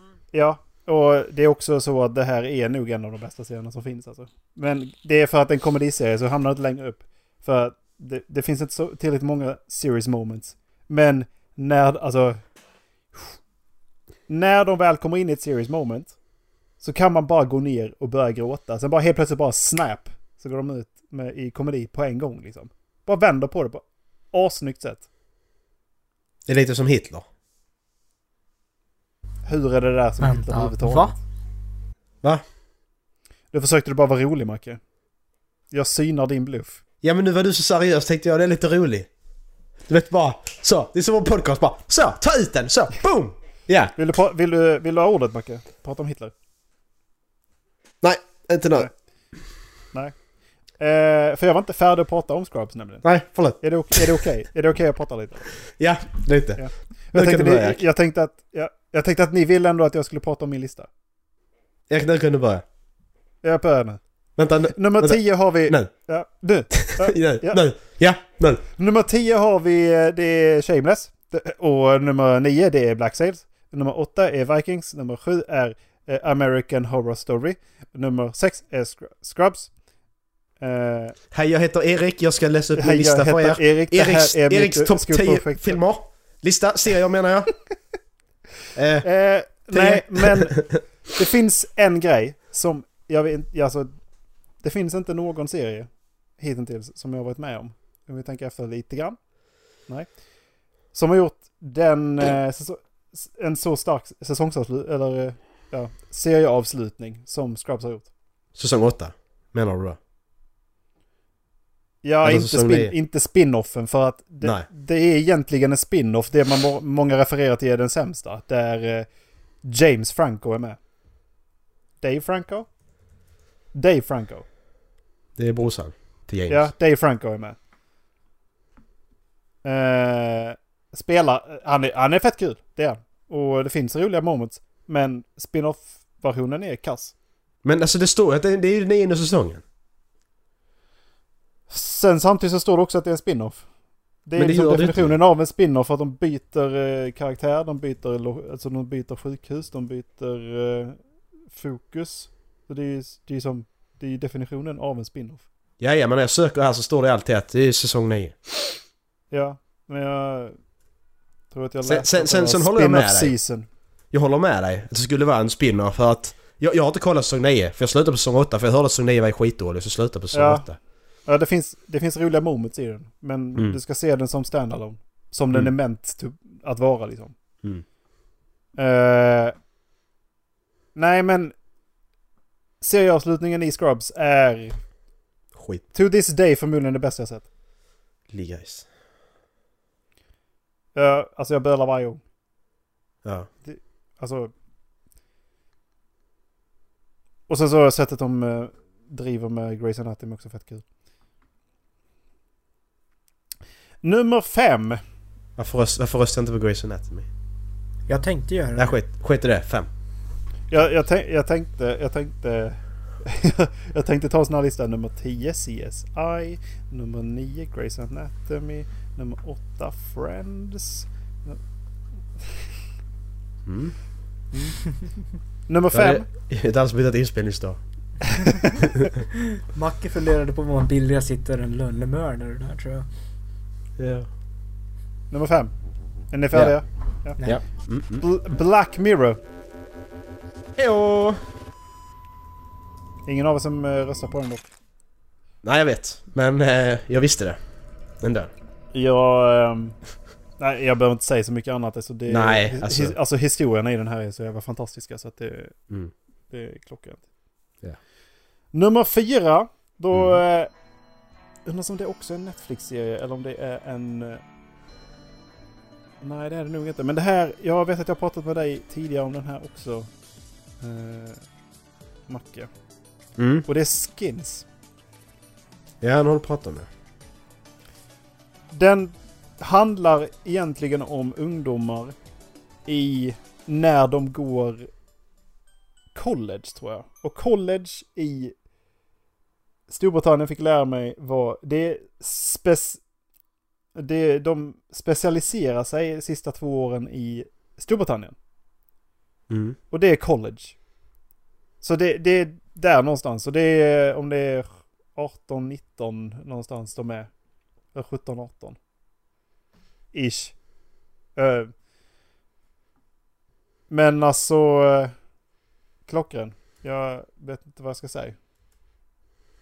Ja, och det är också så att det här är nog en av de bästa serierna som finns alltså. Men det är för att det är en komediserie så hamnar det inte längre upp. För att det, det finns inte så tillräckligt många serious moments. Men när, alltså... När de väl kommer in i ett serious moment så kan man bara gå ner och börja gråta. Sen bara helt plötsligt bara snap så går de ut med, i komedi på en gång liksom. Bara vänder på det på assnyggt sätt. Det är lite som Hitler. Hur är det där som hittar Vänta, överhuvudtaget? va? Då försökte du bara vara rolig, Macke. Jag synar din bluff. Ja men nu var du så seriös tänkte jag, det är lite rolig. Du vet bara, så. Det är som vår podcast bara, så, ta ut den, så, boom! Ja. Vill du, pra- vill du, vill du ha ordet, Macke? Prata om Hitler. Nej, inte nu. Eh, för jag var inte färdig att prata om Scrubs nämligen. Nej, förlåt. Är det, ok- är det okej? Är det okej att prata lite? Ja, lite. Ja. Nu Jag kan tänkte, du börja. ni, jag, tänkte att, jag, jag tänkte att ni ville ändå att jag skulle prata om min lista. Erik, nu kan du börja. Jag börjar nu. Vänta, nu. Nummer Vänta. 10 har vi... Nu. Ja, nu. Ja, Nu, ja. nu, ja, nu. Nummer 10 har vi, eh, det är Shameless. Det- Och nummer 9 det är Black Sails. Nummer 8 är Vikings. Nummer 7 är eh, American Horror Story. Nummer 6 är Scr- Scrubs. Eh, Hej, jag heter Erik. Jag ska läsa upp Hej, min lista jag för heter er. Erik. Det Eriks, här är Eriks mitt topp 10 skolprojekt. filmer. Lista, serier menar jag. eh, Eh, nej, men det finns en grej som jag vet inte, alltså, det finns inte någon serie hittills som jag har varit med om. Om vi tänker efter lite grann. Nej. Som har gjort den, eh, säso- en så stark säsongsavslut, eller eh, ja, serieavslutning som Scrubs har gjort. säsong 8, menar du då? Ja, Eller inte, säsong nio. spin, inte spin-offen för att Nej. det, det är egentligen en spin-off. Det man må- många refererar till är den sämsta. Där eh, James Franco är med. Dave Franco? Dave Franco. Det är brorsan till James. Ja, Dave Franco är med. Eh, spelar, han är, han är fett kul, det är han. Och det finns roliga moments. Men spin-off-versionen är kass. Men alltså det står ju att det, det är ju nionde säsongen. Sen samtidigt så står det också att det är en spin-off. Det är Men det liksom gör det definitionen av en spin-off att de byter eh, karaktär, de byter, lo- alltså de byter sjukhus, de byter eh, fokus. Så det är ju det är ju som, det är ju definitionen av en spin-off. Ja, ja, men när jag söker här så står det alltid att det är säsong 9. Ja, men jag tror att jag Sen- läste sen- att det sen- var sen håller jag med spin-off dig. season. Jag håller med dig att det skulle vara en spinner för att jag, jag har inte kollat säsong 9 för jag slutade på säsong 8 för jag hörde att säsong 9 var skitdålig så jag slutade på säsong Ja. 8. Ja, det finns, det finns roliga moments i den. Men Mm. du ska se den som standalone. Som den Mm. är meant to, att vara liksom. Mm. Eh, nej, men serieavslutningen i Scrubs är Skit. to this day förmodligen det bästa jag sett. Ligais. Uh, alltså jag bölar varje gång. Ja. Alltså... Och sen så har jag sett att de eh, driver med Grey's Anatomy också fett kul. Nummer fem. Varför, röst, varför röstar jag inte på Grey's Anatomy? Jag tänkte göra Nej, det. skit, skit i det. 5. Jag, jag, tänk, jag tänkte... Jag tänkte... jag tänkte ta en sån här lista. Nummer 10 CSI. Nummer 9 Grey's Anatomy. Nummer 8 Friends. Mm. Nummer Jag fem. hade inte alls bytt inspelningsdag. Macke funderade på vad man billigare sitter än lönnmördare där tror jag. Ja. Nummer fem. Är ni färdiga? Mm, mm. Bl- Black Mirror. Hejo! Ingen av oss som eh, röstar på den dock. Nej, jag vet. Men eh, jag visste det. Ändå. Jag... ehm, nej, jag behöver inte säga så mycket annat. Alltså, det, Nej, his, alltså- his, alltså historierna i den här är så jävla fantastiska så att det, Mm. det är klockrent. Ja. Nummer fyra. Då... eh, undrar om det också är en Netflix-serie eller om det är en... eh, Nej, det är det nog inte. Men det här... Jag vet att jag har pratat med dig tidigare om den här också. Eh, Macke. Mm. Och det är Skins. Ja, han håller på att prata om det. Den handlar egentligen om ungdomar i när de går college tror jag. Och college i Storbritannien fick lära mig vad det är spec... Det, de specialiserar sig de sista två åren i Storbritannien. Mm. Och det är college. Så det, det är där någonstans. Och det är om det är 18-19 någonstans de är. Eller 17-18. Ish. Eh, men alltså... Uh, klockren. Jag vet inte vad jag ska säga.